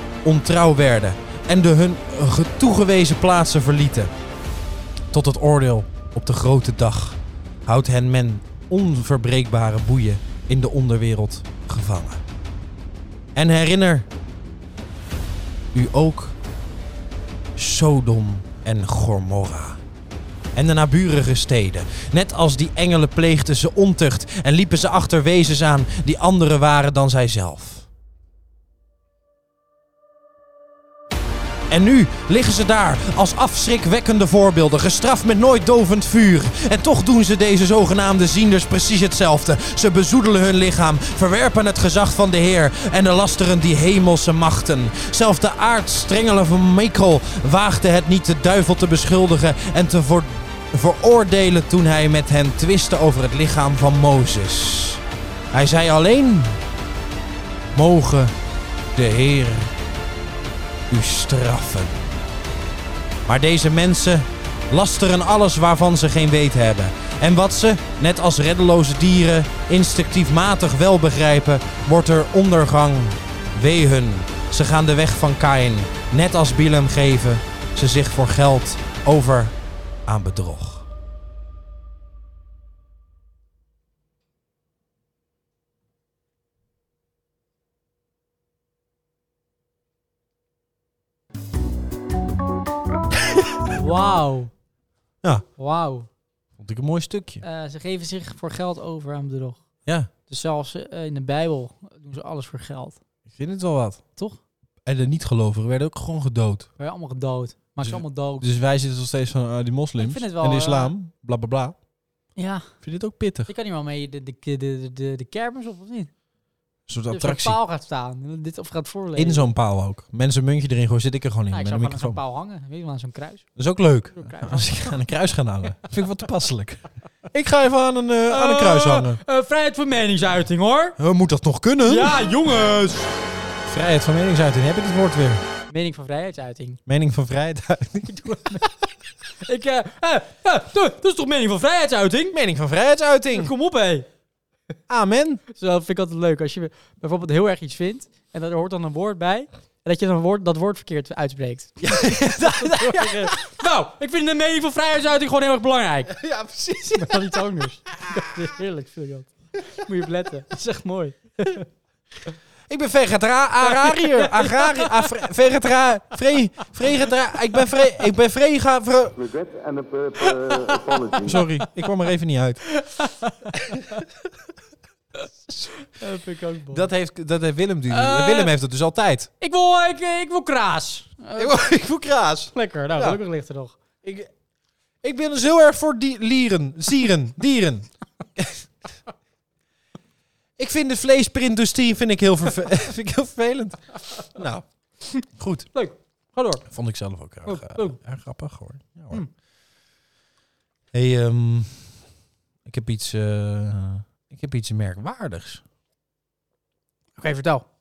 ontrouw werden en de hun ge- toegewezen plaatsen verlieten. Tot het oordeel op de grote dag houdt hen men onverbreekbare boeien in de onderwereld gevangen. En herinner u ook Sodom en Gomorra. En de naburige steden. Net als die engelen pleegden ze ontucht en liepen ze achter wezens aan die anderen waren dan zijzelf. En nu liggen ze daar als afschrikwekkende voorbeelden, gestraft met nooit dovend vuur. En toch doen ze deze zogenaamde zienders precies hetzelfde. Ze bezoedelen hun lichaam, verwerpen het gezag van de Heer en de lasteren die hemelse machten. Zelfs de aardstrengelen van Mikkel waagde het niet de duivel te beschuldigen en te voor- veroordelen toen hij met hen twistte over het lichaam van Mozes. Hij zei alleen: Mogen de Heer u straffen. Maar deze mensen lasteren alles waarvan ze geen weet hebben. En wat ze, net als reddeloze dieren, instinctiefmatig wel begrijpen, wordt er ondergang. Wee hun. Ze gaan de weg van Kain, net als Bilam geven ze zich voor geld over aan bedrog. Wauw. Ja. Wauw. Vond ik een mooi stukje. Eh, ze geven zich voor geld over aan bedrog. Ja, Dus zelfs eh, in de Bijbel doen ze alles voor geld. ik vind het wel wat. Toch? En de niet-gelovigen werden ook gewoon gedood. We zijn allemaal gedood. Maar ze Dus- zijn allemaal dood. Dus wij zitten nog steeds van eh, die Ik moslims vind het wel, en de eh, islam, bla bla bla. ja, Vind je dit ook pittig? je kan hier wel mee de, de, de, de, de, de kermis op, of niet? Een soort Dat attractie. paal gaat staan. Dit of gaat voorlezen. In zo'n paal ook. Mensen muntje erin gooien, zit ik er gewoon in. Nou, ik met zou een gewoon aan zo'n microfoon. paal hangen. Weet je wel, aan zo'n kruis. Dat is ook leuk. Zo'n kruis. Als ik aan een kruis ga hangen. Vind ik wel toepasselijk. Ik ga even aan een, eh, aan een Oh. kruis hangen. Eh, vrijheid van meningsuiting, hoor. Eh, moet dat nog kunnen? jongens. Vrijheid van meningsuiting. Heb ik het woord weer? Mening van vrijheidsuiting. Mening van vrijheid. Ik, eh, eh, eh, dat is toch mening van vrijheidsuiting? Mening van vrijheidsuiting. Kom op, hé. Amen. Zo vind ik altijd leuk. Als je bijvoorbeeld heel erg iets vindt en daar hoort dan een woord bij. En dat je dan woord, dat woord verkeerd uitspreekt. nou, ik vind de mening van vrijheidsuiting gewoon heel erg belangrijk. Ja, precies. Maar dan iets anders. Heerlijk vind ik dat. Moet je op letten. Dat is echt mooi. Ik ben vegetariër. Agrariër. Afre- Vegetariër. Vre- Vegetariër. Ik ben vre... Ik ben vrega... vre- regret and a, p- p- apology. Sorry, ik kwam er even niet uit. Dat vind ik ook mooi. Dat heeft, dat heeft Willem, dus. Eh. Willem heeft dat dus altijd. Ik, wil, eh, ik, ik wil kraas. Ik word- ik voel kraas. Lekker, nou Ja. gelukkig ligt er nog. Ik, ik ben dus heel erg voor die, lieren, zieren, dieren. ik vind de vleesprintindustrie vind ik heel, verve- vind ik heel vervelend. Nou, goed. Leuk, ga door. Vond ik zelf ook erg, Oh, eh, oh. erg grappig hoor. Ja, hoor. Hmm. Hey, ehm, ik heb iets, eh, ik heb iets merkwaardigs. Oké, vertel.